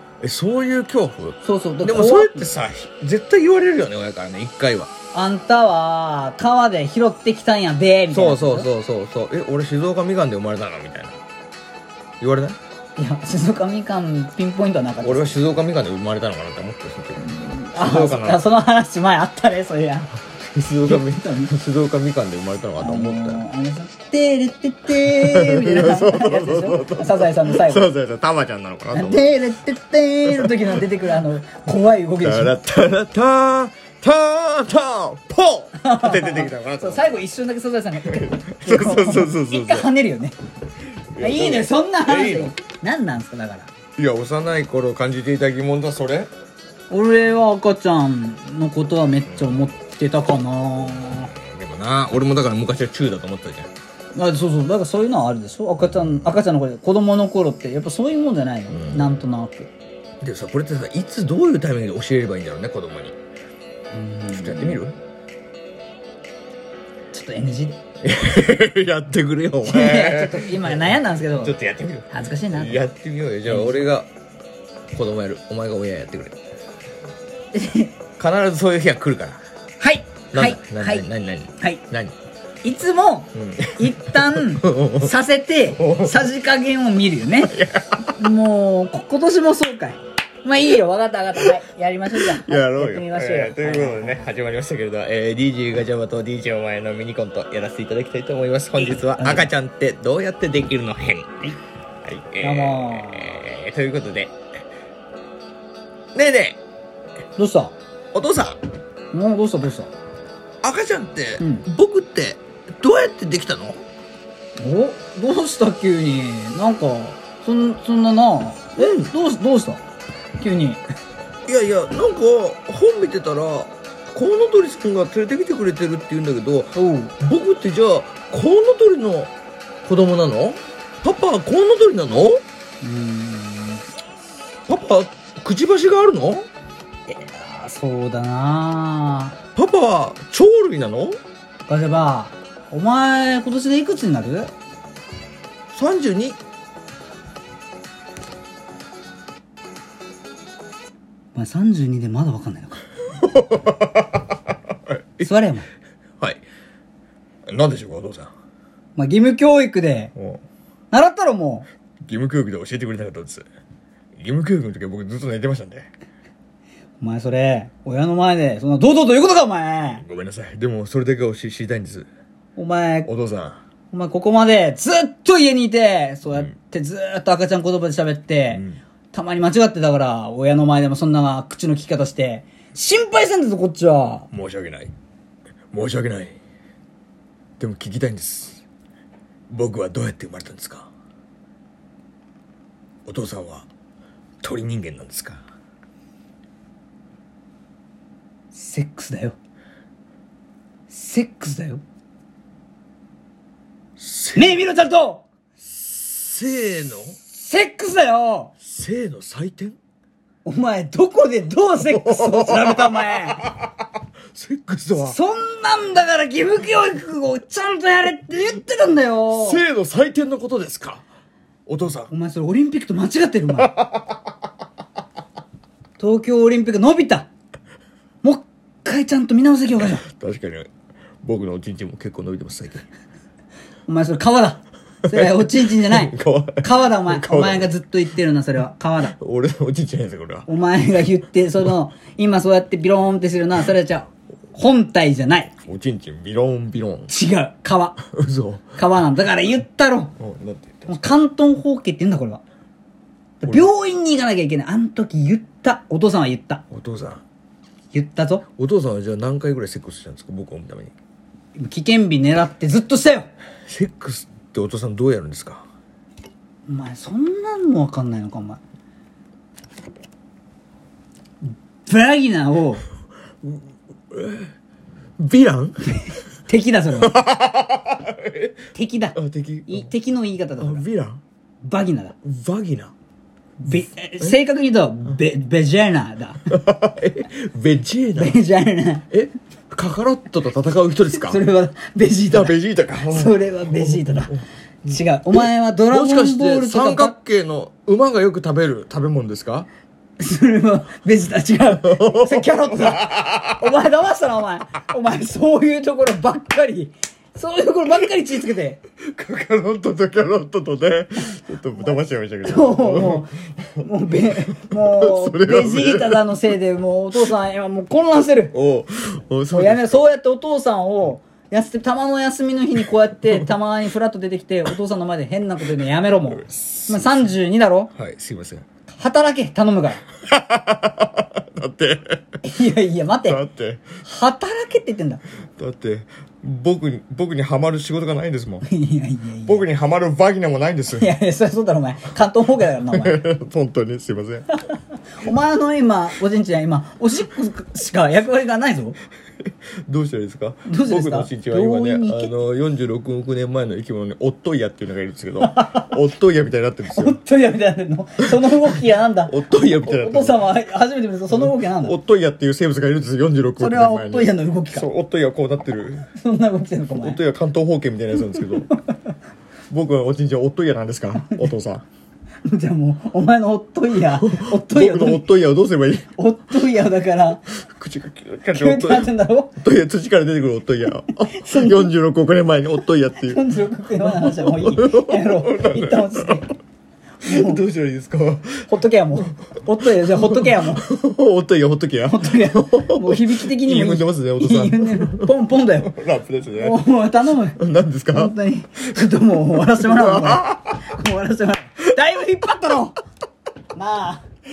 えそういう恐怖そうそうだでからもそれってさ絶対言われるよね親からね一回はあんたは川で拾ってきたんやでみたいなそやうつそうそうそうそうえ俺静岡みかんで生まれたのみたいな言われないいや静岡みかんピンポイントはなかった俺は静岡みかんで生まれたのかなって思ってそのあ静岡そなっかその話前あったねそういや時静岡みかん静岡みかんで生まれたのかと思ったよあのさ「テレテテー」みたいなやつでしょサザエさんの最後そうそうそうたまちゃんなのかなと「思ってテレテテー」の時の出てくるあの怖い動きでしたょらたらたーたーたーポンって出てきたのかなと思そうって最後一瞬だけサザエさんがそうそうそうそうそう一回跳ねるよねいやいいねそんない話いの何なんすかだからいや幼い頃感じていた疑問だそれ俺は赤ちゃんのことはめっちゃ思ってたかなでもな俺もだから昔は中だと思ったじゃんあそうそうだからそういうのはあるでしょ赤ちゃん赤ちゃんの頃で子供の頃ってやっぱそういうもんじゃないの、なんとなくでさこれってさいつどういうタイミングで教えればいいんだろうね子供にちょっとやってみるちょっと NG やってくれよおいや前ちょっと今悩んだんですけど ちょっとやってみる恥ずかしいなやってみようよじゃあ俺が子供やるお前が親やってく れ必ずそういう日が来るからはいはないんだはい何何何はい何いつも一 旦させてさじ加減を見るよねもうこ今年もそうかいまあいいよ分かった分かったはいやりましょうじゃあやってみましょうよえーということでね始まりましたけれど、えー、DJ ガチャバと DJ お前のミニコントやらせていただきたいと思います本日は赤ちゃんってどうやってできるの編はい、えーどうもえーということでねえねどうしたえお父さんもうどうしたどうした赤ちゃんって、うん僕ってどうやってできたのおどうした急になんかそんそんななえどうしどうした急にいやいやなんか本見てたらコウノトリさんが連れてきてくれてるって言うんだけどおう僕ってじゃあコウノトリの子供なのパパはコウノトリなのうんパパはくちばしがあるのあそうだなパパは鳥類なのガジャバお前今年でいくつになる ?32 お前32でまだわかんないのか 座れよおは前、い何でしょうかお父さんまあ、義務教育でも習ったろもう義務教育で教えてくれなかったです義務教育の時は僕ずっと寝てましたんでうお前それ親の前でそんな堂々と言うことかお前ごめんなさいでもそれだけは知りたいんですお前お父さお前ここまでずっと家にいて、そうやってずっと赤ちゃん言葉で喋って、うんたまに間違ってたから、親の前でもそんな口の利き方して、心配せんだぞこっちは。ん申し訳ない申し訳ないでも聞きたいんです僕はどうやって生まれたんですかお父さんは鳥人間なんですかセックスだよ。セックスだよ。ねえ、見ろちゃんと性のセックスだよ性の祭典お前、どこでどうセックスを調べたお前セックスとはそんなんだから義務教育をちゃんとやれって言ってたんだよ性の祭典のことですかお父さんお前それオリンピックと間違ってる お前東京オリンピック伸びたもう一回ちゃんと見直せきゃおかしい確かに僕のおちんちんも結構伸びてます最近お前それ川だそれおちんちんじゃない 川川だお前川おだ前がずっと言ってるなそれは川だ俺のおちんちんじゃないですこれはお前が言ってその今そうやってビローンってするなそれはじゃあ本体じゃないおちんちんビロンビロン違う川嘘うん川なんだだから言ったろなんて言ったもう関東包茎って言うんだこれは病院に行かなきゃいけないあの時言ったお父さんは言ったお父さん言ったぞお父さんはじゃあ何回ぐらいセックスしたんですか僕を産むために危険日狙ってずっとしたよセックスってお父さんどうやるんですかお前そんなんもわかんないのかお前ブラギナをヴィラン敵だそれは敵だあ敵い敵の言い方だあそれヴはィランバギナだバギナべ正確に言うとベベジェーナだえベジーナベジェーナえカカロットと戦う人ですかそれはベジータあだベジータかそれはベジータだ違うお前はドラもゴンしボかしてールと三か角ば形の馬がよく食べる食べ物ですかそれは ベジータ違うそれキャロットだお前騙したなお前お前そういうところばっかりそういうところばっかり血つけてカカロットとキャロットとねちょっと騙しちゃいましたけもう、もう、もう、ベ、もそれう、はベジータだのせいで、もう、お父さん、今もう混乱してる。おうおうそもううでやすめろそうやってお父さんを、やって、たまの休みの日にこうやって、たまにフラッと出てきて、お父さんの前で変なこと言うのやめろ、もう。今32だろはいすいません働け、頼むから。だっていやいや、待だって。て働けって言ってんだ。だって僕に僕にはまる仕事がないんですもんいやいやいや。僕にはまるバギナもないんですいやいや、そりゃそうだろ、お前。関東方言だから な、お前。本当にすいませんお前の今、おじんちは今、おしっこしか役割がないぞ。どうしたらいいですかどうしたらいいですか僕の親戚は今ねあ病院に行けの46億年前の生き物にオットイヤっていうのがいるんですけどオットイヤみたいになってるんですおっよといやみたいなの。その動きがなんだ。オットイヤみたいになおってる父さんは初めて見たその動きはなんだオットイヤっていう生物がいるんですよ46億そ年前にれはオットイヤの動きかそうオットイヤはこうなってるそんな動きしてんのかおオッ前トイヤ関東方形みたいなやつなんですけど僕はおちんちんオットイヤなんですかお父さんじゃあもうお前のオットイヤオット僕イヤのオットイヤをどうすればいいオットイヤだから口がキュッキュッキ急ュッっオッてトイなっヤてんだろオットイヤ土から出てくるオットイヤ46億年前にオットイヤっていう46億円の話はもう いいやろう一旦落ちてどうしたらいいですかほっとけやもうオットイヤじゃあほっとけやもうおっといやほっとけやほっとけや もう響き的にもいい踏んでますねお父さんいい踏でるポンポンだよラップですねもう頼む何ですか本当にちょっともう終わらせてもらおうお前もう終わらせてもらおうだいぶ引っ張ったろなあ